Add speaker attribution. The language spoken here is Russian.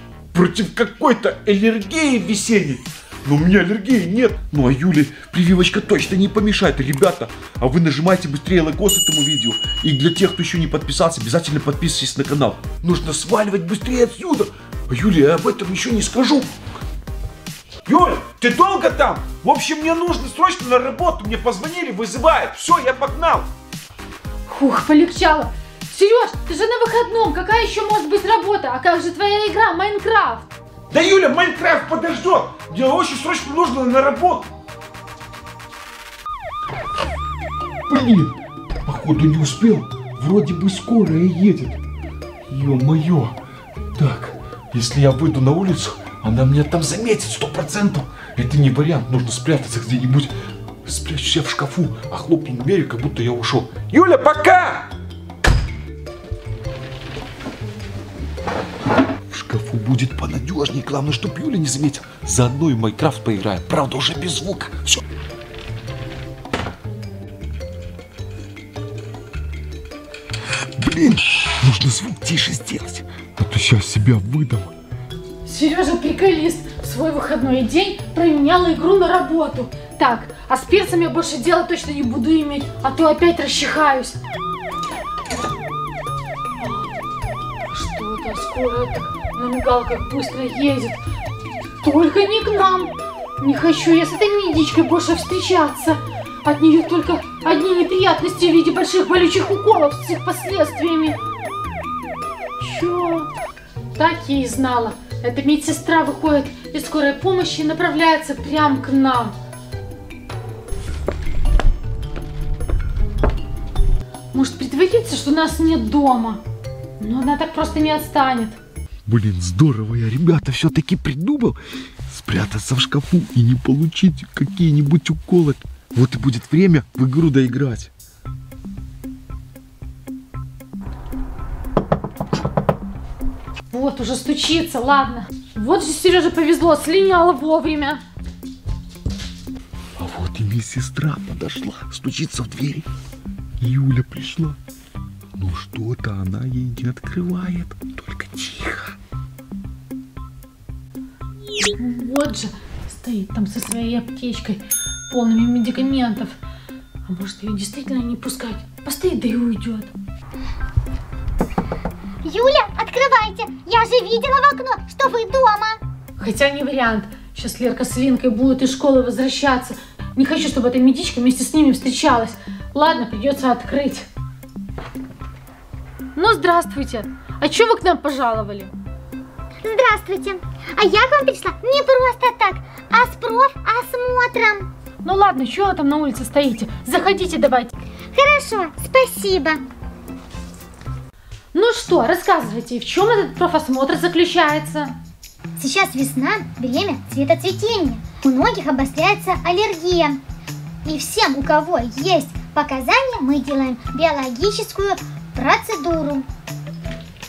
Speaker 1: против какой-то аллергии весенней. Но у меня аллергии нет. Ну а Юле прививочка точно не помешает. Ребята, а вы нажимайте быстрее лайкос этому видео. И для тех, кто еще не подписался, обязательно подписывайтесь на канал. Нужно сваливать быстрее отсюда. А Юле я об этом еще не скажу. Юля, ты долго там? В общем, мне нужно срочно на работу. Мне позвонили, вызывают. Все, я погнал.
Speaker 2: Фух, полегчало. Сереж, ты же на выходном, какая еще может быть работа? А как же твоя игра Майнкрафт?
Speaker 1: Да Юля, Майнкрафт подождет! Мне очень срочно нужно на работу! Блин, походу не успел. Вроде бы скорая едет. Ё-моё. Так, если я выйду на улицу, она меня там заметит сто процентов. Это не вариант, нужно спрятаться где-нибудь. Спрячусь я в шкафу, а хлопну дверью, как будто я ушел. Юля, пока! В шкафу будет понадежнее. Главное, чтоб Юля не заметил. Заодно и Майнкрафт поиграем. Правда, уже без звука. Все. Блин, нужно звук тише сделать. А то сейчас себя выдам.
Speaker 2: Сережа приколист в свой выходной день променяла игру на работу. Так, а с перцем я больше дела точно не буду иметь, а то опять расчихаюсь. Что-то скоро так на мигалках быстро едет. Только не к нам. Не хочу я с этой Мидичкой больше встречаться. От нее только одни неприятности в виде больших болючих уколов с их последствиями. Чё? Так я и знала. Эта медсестра выходит из скорой помощи и направляется прямо к нам. Может притвориться, что нас нет дома? Но она так просто не отстанет.
Speaker 1: Блин, здорово я, ребята, все-таки придумал спрятаться в шкафу и не получить какие-нибудь уколы. Вот и будет время в игру доиграть.
Speaker 2: Вот уже стучится, ладно. Вот же Сереже повезло, слиняла вовремя.
Speaker 1: А вот и медсестра подошла, стучится в дверь. Юля пришла. Ну что-то она ей не открывает, только тихо.
Speaker 2: Вот же стоит там со своей аптечкой, полными медикаментов. А может ее действительно не пускать? Постоит, да и уйдет.
Speaker 3: Юля, открывайте! Я же видела в окно, что вы дома.
Speaker 2: Хотя не вариант. Сейчас Лерка с Линкой будут из школы возвращаться. Не хочу, чтобы эта медичка вместе с ними встречалась. Ладно, придется открыть. Ну, здравствуйте. А что вы к нам пожаловали?
Speaker 3: Здравствуйте. А я к вам пришла не просто так, а с профосмотром.
Speaker 2: Ну ладно, чего вы там на улице стоите? Заходите давайте.
Speaker 3: Хорошо, спасибо.
Speaker 2: Ну что, рассказывайте, в чем этот профосмотр заключается?
Speaker 3: Сейчас весна, время цветоцветения. У многих обостряется аллергия. И всем, у кого есть показания, мы делаем биологическую процедуру.